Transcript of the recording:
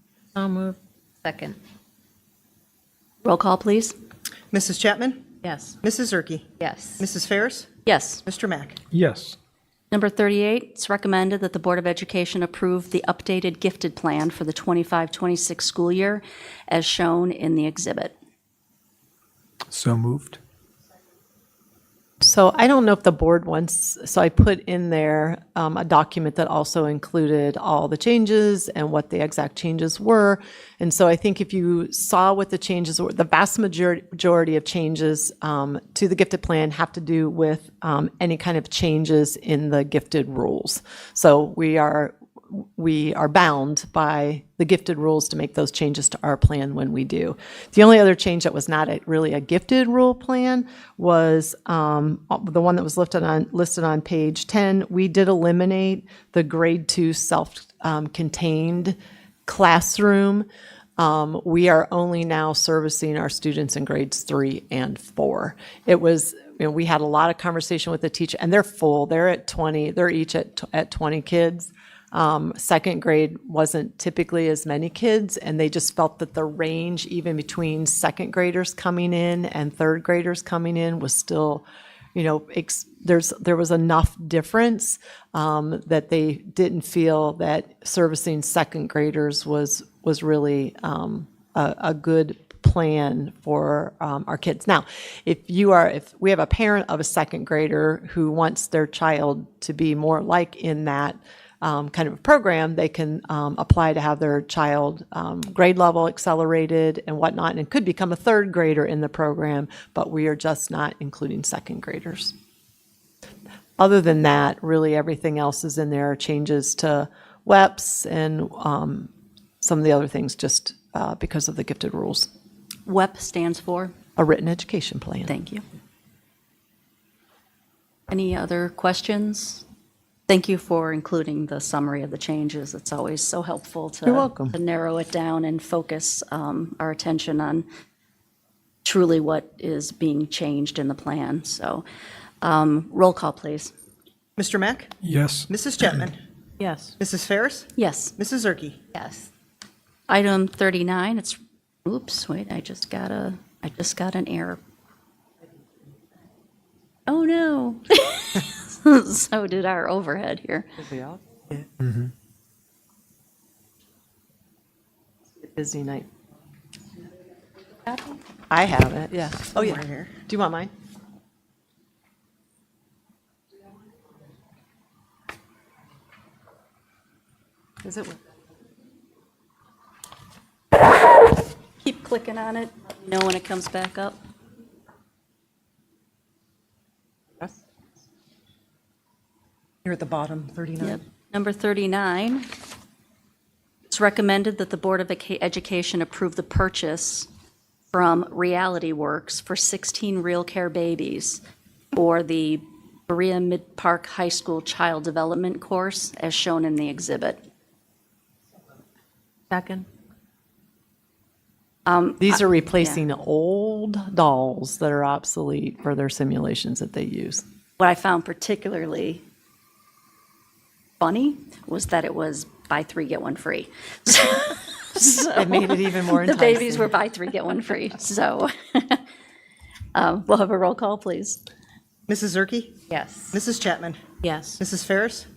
So moved. Second. Roll call, please. Mrs. Chapman? Yes. Mrs. Zerke? Yes. Mrs. Ferris? Yes. Mr. Mack? yes, Number 38, it's recommended that the Board of Education approve the updated gifted plan for the 25-26 school year as shown in the exhibit. so moved. So I don't know if the board wants, so I put in there um, a document that also included all the changes and what the exact changes were. And so I think if you saw what the changes were, the vast majority, majority of changes um, to the gifted plan have to do with um, any kind of changes in the gifted rules. So we are, we are bound by the gifted rules to make those changes to our plan when we do. The only other change that was not a, really a gifted rule plan was um, the one that was listed on listed on page ten. We did eliminate the grade two self-contained classroom. Um, we are only now servicing our students in grades three and four. It was, you know, we had a lot of conversation with the teacher, and they're full. They're at twenty. They're each at at twenty kids. Um, second grade wasn't typically as many kids, and they just felt that the range, even between second graders coming in and third graders coming in, was still, you know, ex- there's there was enough difference um, that they didn't feel that servicing second graders was was really um, a, a good plan for um, our kids. Now, if you are, if we have a parent of a second grader who wants their child to be more like in that um, kind of program, they can um, apply to have their child um, grade level accelerated and whatnot, and could become a third grader in the program, but we are just not including second graders. Other than that, really everything else is in there, changes to WEPs and um, some of the other things just uh, because of the gifted rules. WEP E stands for? A written education plan. Thank you. Any other questions? Thank you for including the summary of the changes. It's always so helpful to. You're welcome. To narrow it down and focus um, our attention on truly what is being changed in the plan. So um, roll call, please. Mr. Mack? Yes, Mrs. Chapman? Yes. Mrs. Ferris? Yes. Mrs. Zerke? Yes. Item 39, it's, oops, wait, I just got a, I just got an error. Oh, no. So did our overhead here. Busy night. I have it, yeah. Oh, yeah. Do you want mine? Is it? Keep clicking on it, Let me know when it comes back up. Yes. You're at the bottom, 39. Yep. Number 39, it's recommended that the Board of Eca- Education approve the purchase from Reality Works for 16 Real Care Babies for the Berea Mid Park High School Child Development Course, as shown in the exhibit. Second. These are replacing old dolls that are obsolete for their simulations that they use. What I found particularly funny was that it was buy three, get one free. It made it even more The enticing. babies were buy three, get one free, so. um, We'll have a roll call, please. Mrs. Zerke? Yes. Mrs. Chapman? Yes. Mrs. Ferris?